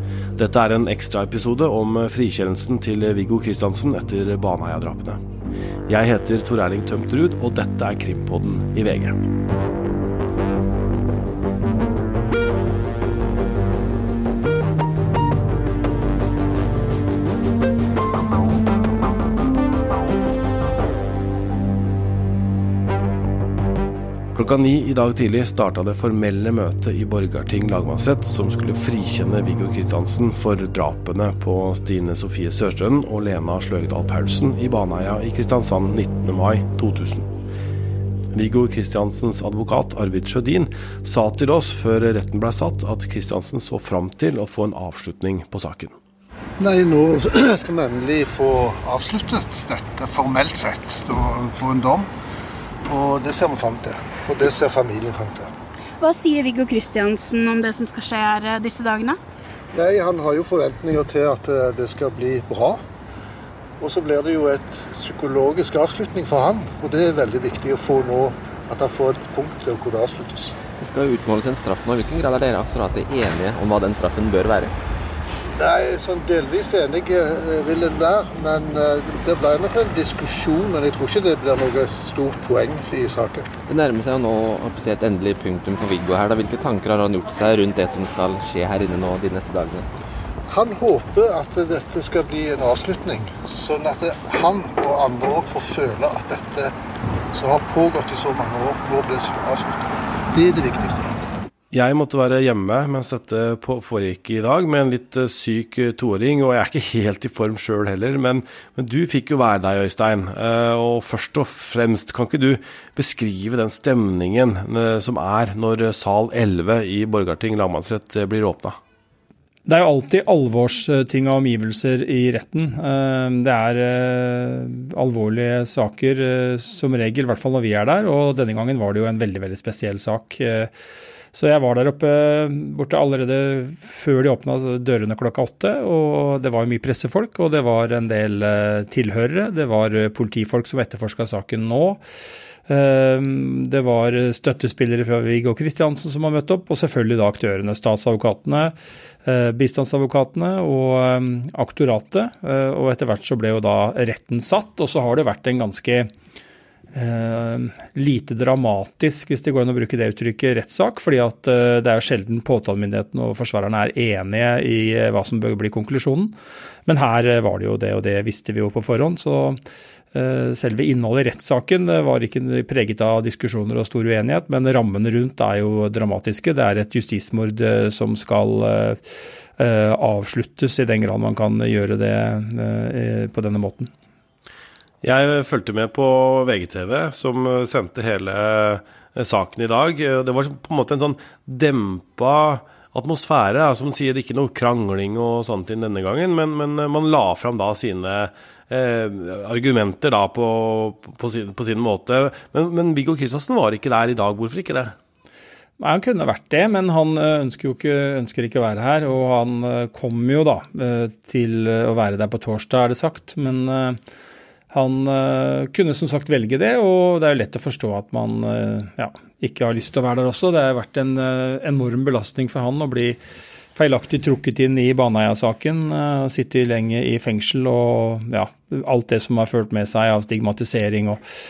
Dette er en ekstraepisode om frikjennelsen til Viggo Kristiansen etter Baneheia-drapene. Jeg heter Tor Erling Tømt Ruud, og dette er Krimpodden i VG. Klokka ni i dag tidlig starta det formelle møtet i Borgarting lagmannsrett som skulle frikjenne Viggo Kristiansen for drapene på Stine Sofie Sørstrønen og Lena Sløgdal Paulsen i Baneheia i Kristiansand 19. mai 2000. Viggo Kristiansens advokat Arvid Sjødin sa til oss før retten ble satt at Kristiansen så fram til å få en avslutning på saken. Nei, nå skal vi endelig få avsluttet dette formelt sett. Få en dom. Og det ser vi fram til. Og det ser familien fram til. Hva sier Viggo Kristiansen om det som skal skje her eh, disse dagene? Nei, Han har jo forventninger til at eh, det skal bli bra. Og så blir det jo et psykologisk avslutning for han. Og det er veldig viktig å få nå at han får et punkt til hvor det avsluttes. Det skal utmåles en straff nå. Hvilken grad er dere akkurat enige om hva den straffen bør være? Nei, sånn Delvis enig eh, vil en være, men eh, det ble nok en diskusjon. Men jeg tror ikke det blir noe stort poeng i saken. Det nærmer seg jo nå et endelig punktum for Viggo her. Da. Hvilke tanker har han gjort seg rundt det som skal skje her inne nå de neste dagene? Han håper at dette skal bli en avslutning, sånn at han og andre òg får føle at dette som har pågått i så mange år, nå blir avsluttet. Det er det viktigste. Jeg måtte være hjemme mens dette foregikk i dag, med en litt eh, syk eh, toåring. Og jeg er ikke helt i form sjøl heller, men, men, du fikk jo være deg, Øystein. Eh, og først og fremst, kan ikke du beskrive den stemningen som er når sal 11 i Borgarting lagmannsrett blir åpna? Det er jo alltid alvorsting av omgivelser i retten. Det er alvorlige saker som regel, i hvert fall når vi er der. Og denne gangen var det jo en veldig, veldig spesiell sak. Så jeg var der oppe borte allerede før de åpna dørene klokka åtte. Og det var mye pressefolk, og det var en del eh, tilhørere. Det var eh, politifolk som etterforska saken nå. Ehm, det var støttespillere fra Viggo Kristiansen som har møtt opp, og selvfølgelig da aktørene. Statsadvokatene, eh, bistandsadvokatene og ehm, aktoratet. Og etter hvert så ble jo da retten satt, og så har det vært en ganske lite dramatisk, hvis det går an å bruke det uttrykket, rettssak. fordi at eh, det er sjelden påtalemyndigheten og forsvarerne er enige i eh, hva som bør bli konklusjonen. Men her var det jo det, og det visste vi jo på forhånd. Så selve innholdet i rettssaken var ikke preget av diskusjoner og stor uenighet, men rammene rundt er jo dramatiske. Det er et justismord som skal avsluttes, i den grad man kan gjøre det på denne måten. Jeg fulgte med på VGTV, som sendte hele eh, saken i dag. Det var på en måte en sånn dempa atmosfære. Som sier ikke noe krangling og sånt inn denne gangen, men, men man la fram da sine eh, argumenter da på, på, sin, på, sin, måte. Men, men Viggo Kristiansen var ikke der i dag. Hvorfor ikke det? Nei, Han kunne vært det, men han eh, ønsker jo ikke, ønsker ikke å være her. Og han eh, kommer jo da til å være der på torsdag, er det sagt. Men han uh, kunne som sagt velge det, og det er jo lett å forstå at man uh, ja, ikke har lyst til å være der også. Det har vært en uh, enorm belastning for han å bli feilaktig trukket inn i Baneheia-saken. Sitte lenge i fengsel og ja, alt det som har ført med seg av stigmatisering og